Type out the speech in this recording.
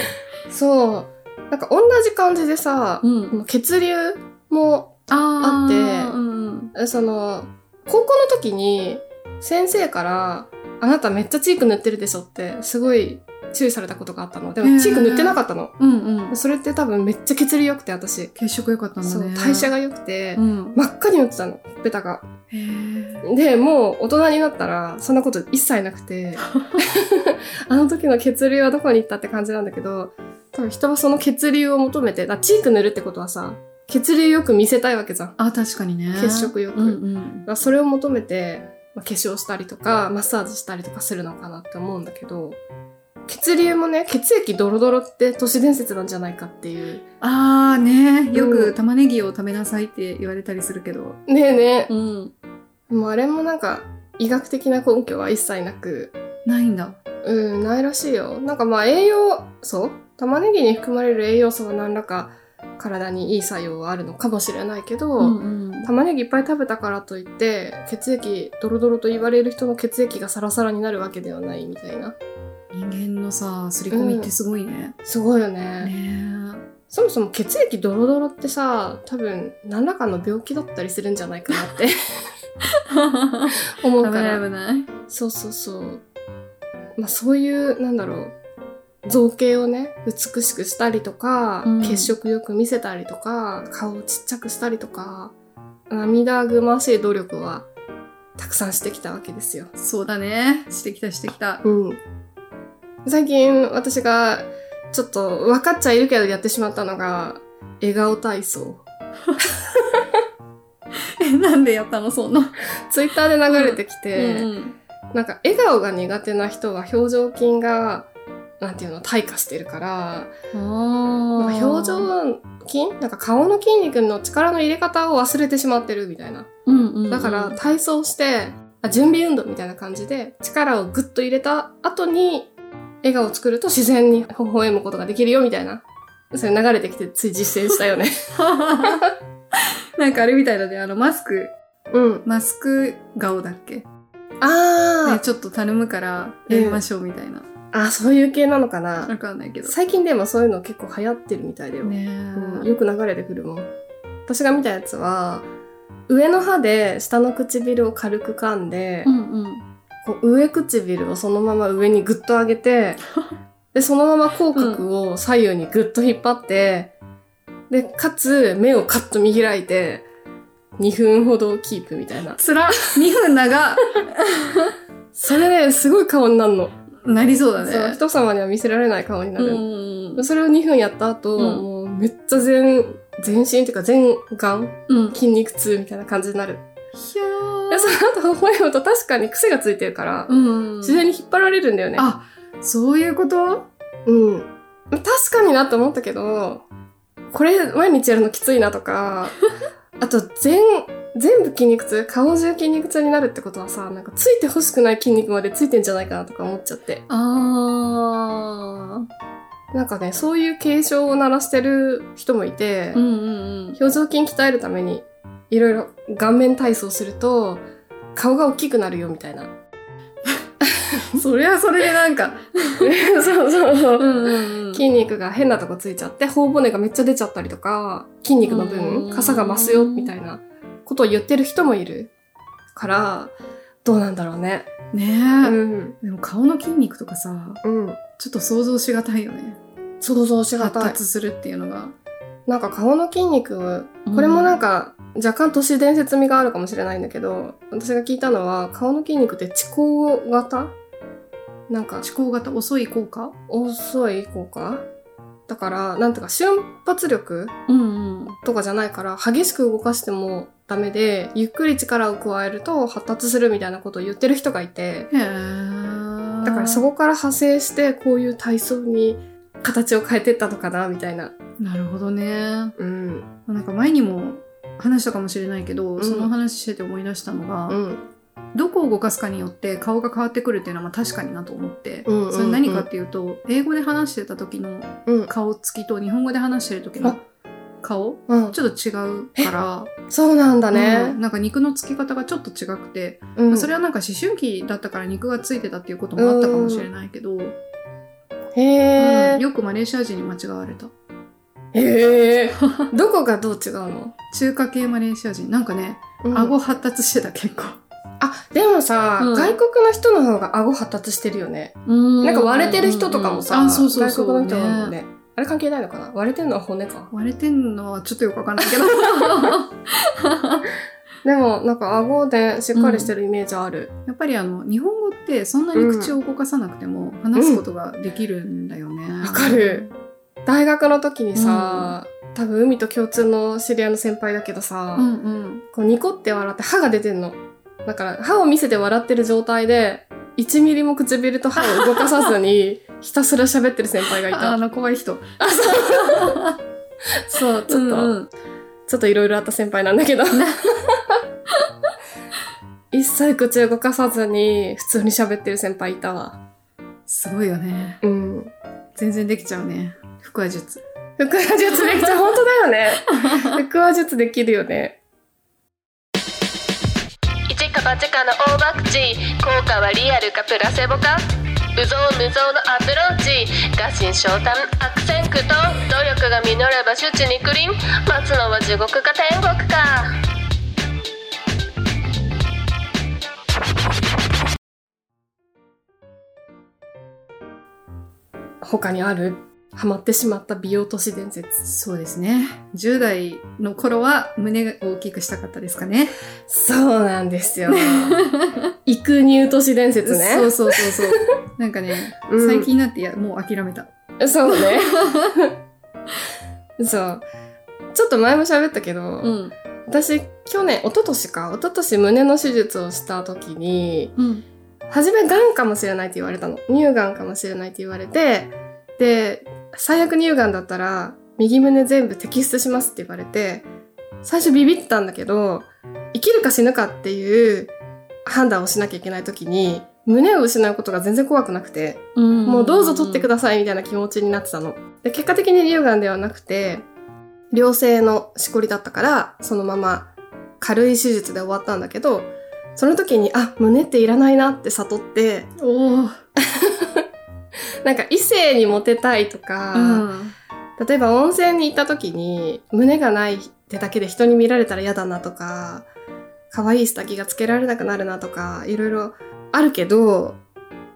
そう。なんか同じ感じでさ、うんこの血流も、あーあってうんえその、高校の時に先生から、あなためっちゃチーク塗ってるでしょって、すごい注意されたことがあったの。でへもーチーク塗ってなかったの。うんうん。それって多分めっちゃ血流良くて、私。血色良かったんだそうね。代謝が良くて、うん。真っ赤に塗ってたの、ベタが。へえ。で、もう大人になったら、そんなこと一切なくて、あの時の血流はどこに行ったって感じなんだけど、多分人はその血流を求めて、だからチーク塗るってことはさ、血流よく見せたいわけじゃん。だかあ、確かにね。血色良くうんうん。らそれを求めて、まあ化粧したりとか、マッサージしたりとかするのかなって思うんだけど、血流もね、血液ドロドロって都市伝説なんじゃないかっていう。ああね、ようんく玉ねぎを食べなさいって言われたりするけど。ねえねうん。え。もうあれもなんか、医学的な根拠は一切なく、ないんだ。うん、ないらしいよ。なんかまあ栄養素玉ねぎに含まれる栄養素は何らか体にいい作用はあるのかもしれないけど、うんうん。玉ねぎいっぱい食べたからといって、血液ドロドロと言われる人の血液がサラサラになるわけではないみたいな。人間のさ、すり込みってすごいね。すごいよね。ねそもそも血液ドロドロってさ、多分何らかの病気だったりするんじゃないかなって 思う危かないら。危ない。そうそうそう。まあそういう、なんだろう、造形をね、美しくしたりとか、うん血色よく見せたりとか、顔をちっちゃくしたりとか、涙ぐましい努力はたくさんしてきたわけですよ。そうだね。してきたしてきた。 うん。最近私がちょっと分かっちゃいるけどやってしまったのが笑顔体操。えなんでやったのそんな、ツイッターで流れてきて、うんなんか笑顔が苦手な人は表情筋がなんていうの退化してるから、あなんか表情筋なんか顔の筋肉の力の入れ方を忘れてしまってるみたいな。うんうんうんだから体操して、あ準備運動みたいな感じで力をグッと入れた後に笑顔を作ると自然に微笑むことができるよみたいな。それ流れてきてつい実践したよね。 なんかあれみたいだねあのマスクうん。マスク顔だっけ、ね、あー、ちょっとたるむからやりましょうみたいな、あ、そういう系なのかな。わかんないけど最近でもそういうの結構流行ってるみたいだよ。ねえ、うんよく流れてくるもん。私が見たやつは、上の歯で下の唇を軽く噛んで、うんうんこう上唇をそのまま上にグッと上げて、 で、そのまま口角を左右にグッと引っ張って、で、かつ目をカッと見開いて、2分ほどキープみたいな。つら2分長それね、すごい顔になるの。なりそうだそう、ね人様には見せられない顔になうる。んそれを2分やった後、うんもうめっちゃ全、全身っていうか全顔うん筋肉痛みたいな感じになる。ひゃで、ーその後微笑むと確かに癖がついてるから、うん自然に引っ張られるんだよね。あそういうことうん。確かになって思ったけど、これ毎日やるのきついなと か、あと全、全部筋肉痛顔中筋肉痛になるってことはさ、なんかついてほしくない筋肉までついてんじゃないかなとか思っちゃって。あなんかね、そういう警鐘を鳴らしてる人もいて、うんうんうん表情筋鍛えるために、いろいろ顔面体操すると、顔が大きくなるよみた いな。それはそれでなんかそうそうそう。んうん筋肉が変なとこついちゃって頬骨がめっちゃ出ちゃったりとか筋肉のう分んかさが増すよみたいなことを言ってる人もいるからどうなんだろうね。うねえ、んでも顔の筋肉とかさうんちょっと想像しがたいよね想像しが発たい達するっていうのがなんか顔の筋肉これもなんか若干都市伝説味があるかもしれないんだけど私が聞いたのは顔の筋肉って遅行型なんか思考型遅い効果遅い効果だからなんていうか瞬発力うんうんとかじゃないから激しく動かしてもダメでゆっくり力を加えると発達するみたいなことを言ってる人がいてへえだからそこから派生してこういう体操に形を変えてったのかなみたいな。なるほどねうん。なんか前にも話したかもしれないけど、んその話してて思い出したのが、うん。どこを動かすかによって顔が変わってくるっていうのはまあ確かになと思って、うんうんうんそれ何かっていうと英語で話してた時のうん。顔つきと日本語で話してる時あの顔うん。ちょっと違うから、そうなんだうね。んなんか肉のつき方がちょっと違くて、うん。それはなんか思春期だったから肉がついてたっていうこともあったかもしれないけど、うへんえ。よくマレーシア人に間違われたへえ。 どこがどう違うの中華系マレーシア人なんかね、うん顎発達してた結構あ、でもさ、うん外国の人の方が顎発達してるよね。ななんか割れてる人とかもさ、あそうそうそう外国の人だもんね。あれ関係ないのかな割れてるのは骨か。割れてんのはちょっとよくわかんないけ どでも、なんか顎でしっかりしてるイメージある。やっぱりあの日本語ってそんなに口を動かさなくても話すことができるんだよね。わかる。大学の時にさ、多分海と共通の知り合いの先輩だけどさ、うんうん。こうニコって笑って歯が出てんの。だから歯を見せて笑ってる状態で、1ミリも唇と歯を動かさず に、ひたすら喋ってる先輩がいああた。の怖い人。そう、ちょっと、うんうんちょっといろいろあった先輩なんだけ ど。一切口動かさずに、普通に喋ってる先輩いたわ。すごいよね。うん。全然できちゃうね。腹話術。腹話術できちゃう。本当だよ ね。腹話術できるよね。一か八かの大ワクチン効果はリアルかプラセボか無造無造のアプローチ合心昇胆悪戦苦闘努力が実れば手地にクリン待つのは地獄か天国か他にあるハマってしまった美容都市伝説。そうですね。10代の頃は胸を大きくしたかったですかね。 そうなんですよ。育乳都市伝説ね。 そうそうそうそう。なんかね、うん最近になってやもう諦めた。そう ね。そう。ちょっと前も喋ったけど、うん。私、去年、一昨年か、一昨年胸の手術をした時に、うん。初め癌かもしれないって言われたの。乳がんかもしれないって言われて、で、最悪乳がんだったら、右胸全部摘出しますって言われて、最初ビビったんだけど、生きるか死ぬかっていう判断をしなきゃいけない時に、胸を失うことが全然怖くなくて、もうどうぞ取ってくだださいみたいな気持ちになってたの。で、結果的に乳がんではなくて、良性のしこりだったから、そのまま軽い手術で終わったんだけど、その時に、あ、胸っていらないなって悟って、い。おーなんか異性にモテたいとか、うん。例えば温泉に行った時に、胸がないってだけで人に見られたら嫌だなとか、可愛い下着がつけられなくなるなとか、いろいろあるけど、